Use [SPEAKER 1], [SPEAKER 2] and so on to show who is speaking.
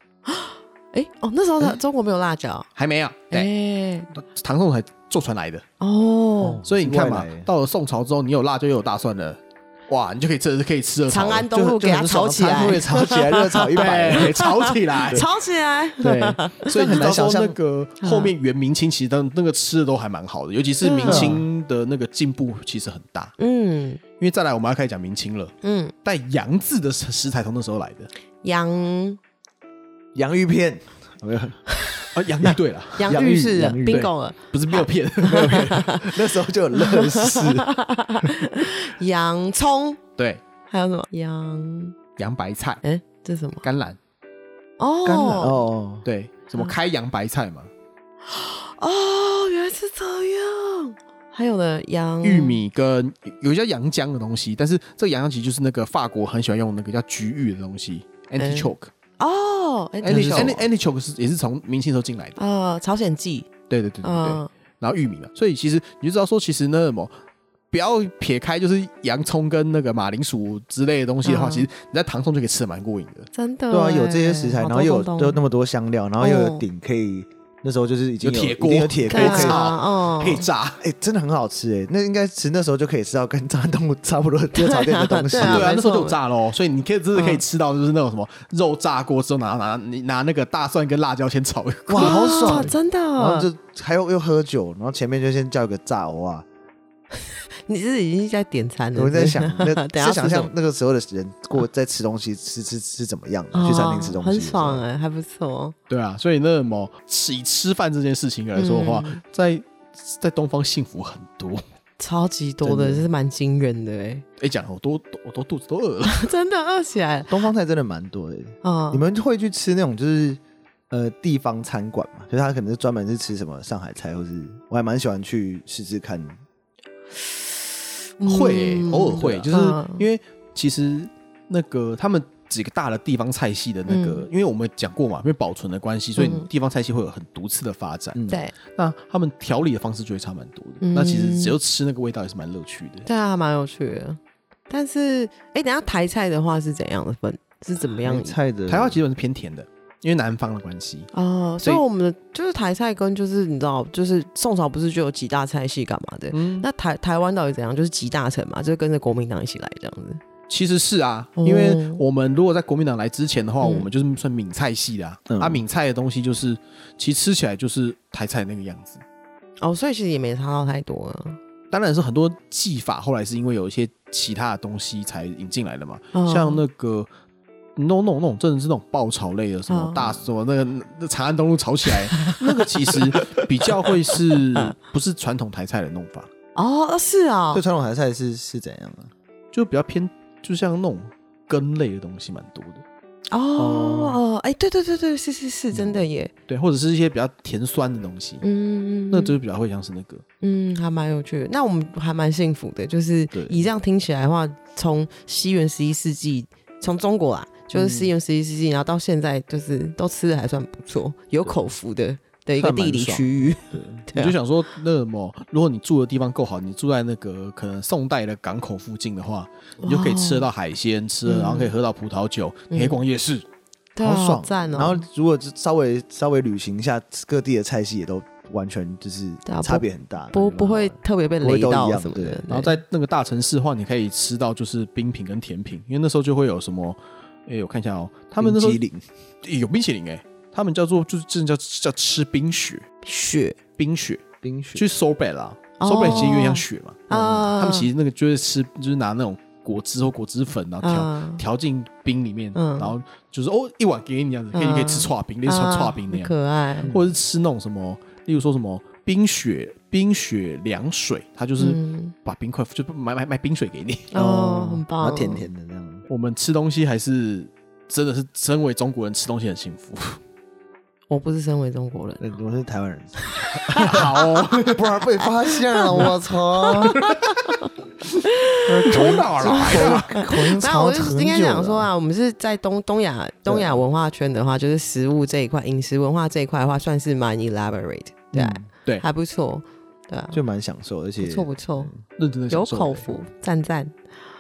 [SPEAKER 1] 哎哦，那时候他
[SPEAKER 2] 嗯
[SPEAKER 1] 中国没有辣椒，
[SPEAKER 3] 还没有，对，
[SPEAKER 1] 哎
[SPEAKER 3] 唐宋才坐船来的，
[SPEAKER 1] 哦
[SPEAKER 3] 所以你看
[SPEAKER 2] 是
[SPEAKER 3] 嘛
[SPEAKER 2] 外来，的
[SPEAKER 3] 到了宋朝之后，你有辣椒又有大蒜了，哇，你就可以这可以吃热炒
[SPEAKER 1] 长
[SPEAKER 3] 了。
[SPEAKER 1] 安东路
[SPEAKER 2] 嗯就
[SPEAKER 1] 给它炒起来，。
[SPEAKER 2] 会炒起来，热炒一百。
[SPEAKER 3] 对，炒起来
[SPEAKER 1] 炒起来。
[SPEAKER 3] 对，所以
[SPEAKER 2] 很
[SPEAKER 3] 很
[SPEAKER 2] 难想
[SPEAKER 3] 难想嗯
[SPEAKER 2] 象
[SPEAKER 3] 象那个后面原明清其实当那个吃的都还蛮好的，尤其是明清的那个进步其实很大。
[SPEAKER 1] 嗯
[SPEAKER 3] 因为再来我们要开始讲明清了，
[SPEAKER 1] 嗯，
[SPEAKER 3] 带“洋”字的食食材从那时候来的
[SPEAKER 1] 洋
[SPEAKER 2] 洋芋片， 没有
[SPEAKER 3] 啊，洋芋对了，
[SPEAKER 1] 洋
[SPEAKER 2] 洋
[SPEAKER 1] 芋
[SPEAKER 2] 芋
[SPEAKER 1] 式的
[SPEAKER 2] 洋芋
[SPEAKER 1] bingo 了，
[SPEAKER 3] 不是没有骗， 没有骗，
[SPEAKER 2] 那时候就有乐事，
[SPEAKER 1] 洋葱
[SPEAKER 3] 对，
[SPEAKER 1] 还有什么洋？
[SPEAKER 3] 洋白菜、
[SPEAKER 1] 哎，这是什么？
[SPEAKER 3] 甘蓝，嗯
[SPEAKER 2] 干了
[SPEAKER 1] 哦
[SPEAKER 2] 哦，
[SPEAKER 3] 对，什么开洋白菜嘛，
[SPEAKER 1] 哦，原来是这样。还有呢，洋
[SPEAKER 3] 玉米跟有一叫洋姜的东西，但是这个洋姜其实就是那个法国很喜欢用那个叫菊芋的东西，antichoke。
[SPEAKER 1] 哦，哎，
[SPEAKER 3] anti
[SPEAKER 1] 对
[SPEAKER 3] anti 哎 antichoke 是也是从明清时候进来的，
[SPEAKER 1] 啊，朝鲜蓟，
[SPEAKER 3] 对对对对对。
[SPEAKER 1] 嗯
[SPEAKER 3] 然后玉米嘛，所以其实你就知道说，其实那什么，不要撇开就是洋葱跟那个马铃薯之类的东西的话，
[SPEAKER 1] 嗯
[SPEAKER 3] 其实你在糖粽就可以吃的蛮过瘾的。
[SPEAKER 1] 真的
[SPEAKER 2] 对啊，
[SPEAKER 1] 哎
[SPEAKER 2] 有这些食材，
[SPEAKER 1] 好
[SPEAKER 2] 然
[SPEAKER 1] 多
[SPEAKER 2] 后又有
[SPEAKER 1] 东东
[SPEAKER 2] 都有那么多香料，然后又有
[SPEAKER 1] 哦
[SPEAKER 2] 鼎可以，那时候就是已经
[SPEAKER 3] 有铁
[SPEAKER 2] 一定有
[SPEAKER 3] 锅
[SPEAKER 2] 铁
[SPEAKER 1] 对
[SPEAKER 2] 锅
[SPEAKER 3] 可
[SPEAKER 2] 可
[SPEAKER 3] 以
[SPEAKER 2] 以
[SPEAKER 3] 炒
[SPEAKER 1] 啊，
[SPEAKER 3] 可以
[SPEAKER 1] 嗯
[SPEAKER 3] 炸，
[SPEAKER 2] 哎、真的很好吃哎、那应该吃那时候就可以吃到跟炸动物差不多热 炒店的东西。
[SPEAKER 1] 对啊
[SPEAKER 3] 对啊，
[SPEAKER 1] 没
[SPEAKER 3] 那时
[SPEAKER 1] 错
[SPEAKER 3] 候
[SPEAKER 1] 嗯
[SPEAKER 3] 就有炸喽，所以你可以真的可以吃到就是那种什么肉炸锅之后拿拿你拿那个大蒜跟辣椒先炒一锅，
[SPEAKER 2] 哇，好
[SPEAKER 1] 哇
[SPEAKER 2] 爽！
[SPEAKER 1] 真的。
[SPEAKER 2] 然后就还有又喝酒，然后前面就先叫一个炸鹅啊。
[SPEAKER 1] 你是已经在点餐了，
[SPEAKER 2] 我在想， 那
[SPEAKER 1] 等
[SPEAKER 2] 是
[SPEAKER 1] 下
[SPEAKER 2] 想
[SPEAKER 1] 吃什
[SPEAKER 2] 象
[SPEAKER 1] 么
[SPEAKER 2] 那个时候的人过在吃东西吃吃吃怎么样的，
[SPEAKER 1] 哦
[SPEAKER 2] 去餐厅吃东西
[SPEAKER 1] 很爽。哎，还不错。
[SPEAKER 3] 对啊，所以那什么吃以吃饭这件事情来说的话，
[SPEAKER 1] 嗯
[SPEAKER 3] 在在东方幸福很多。
[SPEAKER 1] 超级多的，
[SPEAKER 3] 真的
[SPEAKER 1] 这是蛮惊人的哎，
[SPEAKER 3] 哎，讲得我都我都肚子都饿了，
[SPEAKER 1] 真的饿起来了
[SPEAKER 2] 东方菜真的蛮多的、
[SPEAKER 1] 啊！
[SPEAKER 2] 你们会去吃那种就是呃地方餐馆嘛？就是他可能是专门是吃什么上海菜，或是我还蛮喜欢去试试看。
[SPEAKER 1] 嗯
[SPEAKER 3] 会欸、偶尔
[SPEAKER 2] 对
[SPEAKER 3] 会，
[SPEAKER 2] 啊
[SPEAKER 3] 就是
[SPEAKER 1] 嗯
[SPEAKER 3] 因为其实那个他们几个大的地方菜系的那个，因为我们讲过嘛，因为保存的关系，所以
[SPEAKER 1] 嗯
[SPEAKER 3] 地方菜系会有很独特的发展。
[SPEAKER 2] 嗯
[SPEAKER 1] 对
[SPEAKER 3] 那他们调理的方式就会差蛮多的。
[SPEAKER 1] 嗯
[SPEAKER 3] 那其实只有吃那个味道也是蛮乐趣的。
[SPEAKER 1] 对啊，蛮有趣的。但是哎，等一下台菜的话是怎样的分？是怎么样
[SPEAKER 2] 台？菜的
[SPEAKER 3] 台湾其实是偏甜的，因为南方的关系。
[SPEAKER 1] 哦，所
[SPEAKER 3] 所
[SPEAKER 1] 以
[SPEAKER 3] 以
[SPEAKER 1] 我们的就是台菜跟就是你知道，就是宋朝不是就有几大菜系干嘛的？
[SPEAKER 3] 嗯，
[SPEAKER 1] 那台台湾到底怎样？就是集大成嘛，就是跟着国民党一起来这样子。
[SPEAKER 3] 其实是啊，
[SPEAKER 1] 哦
[SPEAKER 3] 因为我们如果在国民党来之前的话，
[SPEAKER 1] 嗯
[SPEAKER 3] 我们就是算闽菜系的啊。
[SPEAKER 2] 嗯
[SPEAKER 3] 啊，闽菜的东西就是其实吃起来就是台菜那个样子。
[SPEAKER 1] 哦，所以其实也没差到太多啊了。
[SPEAKER 3] 当然是很多技法，后来是因为有一些其他的东西才引进来的嘛，
[SPEAKER 1] 嗯
[SPEAKER 3] 像那个。no no 那种真的是那种爆炒类的，什么
[SPEAKER 1] 嗯
[SPEAKER 3] 大什么那个那长安东路炒起来， 那个其实比较会是不是传统台菜的弄法，
[SPEAKER 1] 哦，是啊
[SPEAKER 2] 对，传统台菜是是怎样啊？
[SPEAKER 3] 就比较偏就像那种根类的东西蛮多
[SPEAKER 1] 哦
[SPEAKER 3] 的，
[SPEAKER 1] 哦，哎，对对对对，是是是，真的耶。
[SPEAKER 3] 对，或者是一些比较甜酸的东西，
[SPEAKER 1] 嗯，
[SPEAKER 3] 那就是比较会像是那个
[SPEAKER 1] 嗯，还蛮有趣的。那我们还蛮幸福的，就是
[SPEAKER 3] 对
[SPEAKER 1] 以这样听起来的话，从西元十一世纪，从中国啊，就是西元十一世纪，然后到现在，就是都吃的还算不错，有口福的的一个
[SPEAKER 2] 算蛮
[SPEAKER 1] 地理
[SPEAKER 2] 爽
[SPEAKER 1] 区域。对
[SPEAKER 3] 你
[SPEAKER 1] 啊
[SPEAKER 3] 就想说，那么如果你住的地方够好，你住在那个可能宋代的港口附近的话，你就可以吃得到海鲜，吃了
[SPEAKER 1] 哦嗯
[SPEAKER 3] 然后可以喝到葡萄酒，你可以逛夜市。
[SPEAKER 1] 对啊
[SPEAKER 2] 好爽，
[SPEAKER 1] 赞哦！
[SPEAKER 2] 然后如果就稍微稍微旅行一下各地的菜系，也都完全就是
[SPEAKER 1] 对啊不
[SPEAKER 2] 差别很大，
[SPEAKER 1] 不不会特别被
[SPEAKER 2] 不会
[SPEAKER 1] 雷
[SPEAKER 2] 都一
[SPEAKER 1] 到
[SPEAKER 2] 样
[SPEAKER 1] 什么
[SPEAKER 2] 对
[SPEAKER 1] 的。
[SPEAKER 3] 然后
[SPEAKER 1] 对
[SPEAKER 3] 在那个大城市的话，你可以吃到就是冰品跟甜品，因为那时候就会有什么，哎，我看一下哦，他们那时候
[SPEAKER 2] 冰激凌
[SPEAKER 3] 诶有冰淇淋哎，他们叫做就是真的叫叫吃冰雪，
[SPEAKER 1] 雪
[SPEAKER 3] 冰雪
[SPEAKER 2] 冰雪
[SPEAKER 3] 就是 sorbet 啦
[SPEAKER 1] 哦
[SPEAKER 3] ，sorbet 其实有点像雪嘛，
[SPEAKER 1] 啊，
[SPEAKER 3] 嗯他们其实那个就是吃就是拿那种果汁或果汁粉然后调
[SPEAKER 1] 啊
[SPEAKER 3] 调进冰里面，
[SPEAKER 1] 嗯
[SPEAKER 3] 然后就是哦一碗给你这样子，可以、
[SPEAKER 1] 嗯
[SPEAKER 3] 可以吃刨冰，类似
[SPEAKER 1] 啊
[SPEAKER 3] 刨冰那
[SPEAKER 1] 很
[SPEAKER 3] 样，
[SPEAKER 1] 可爱。
[SPEAKER 3] 或者是吃那种什么，例如说什么冰雪冰雪凉水，它就是
[SPEAKER 1] 嗯
[SPEAKER 3] 把冰块就买买买冰水给你。
[SPEAKER 1] 哦，很
[SPEAKER 2] 然
[SPEAKER 1] 棒，
[SPEAKER 2] 后甜。甜的这样。
[SPEAKER 3] 我们吃东西还是真的是身为中国人吃东西很幸福，
[SPEAKER 1] 我不是身为中国人，
[SPEAKER 2] 那我是台湾人，
[SPEAKER 3] 好哦，
[SPEAKER 2] 不然被发现了，我操！
[SPEAKER 3] 从
[SPEAKER 1] 啊
[SPEAKER 3] 哪来的？
[SPEAKER 2] 口口音
[SPEAKER 1] 那
[SPEAKER 2] 超
[SPEAKER 1] 我
[SPEAKER 2] 很久
[SPEAKER 1] 就
[SPEAKER 2] 了
[SPEAKER 1] 应该讲说，啊，我们是在东东亚东亚文化圈的话，就是食物这一块、饮食文化这一块的话，算是蛮 elaborate，对啊、
[SPEAKER 2] 嗯
[SPEAKER 3] 对，
[SPEAKER 1] 还不错，对啊，
[SPEAKER 2] 就蛮享受，而且
[SPEAKER 1] 不错不错，
[SPEAKER 3] 认真的
[SPEAKER 1] 有口福，赞赞。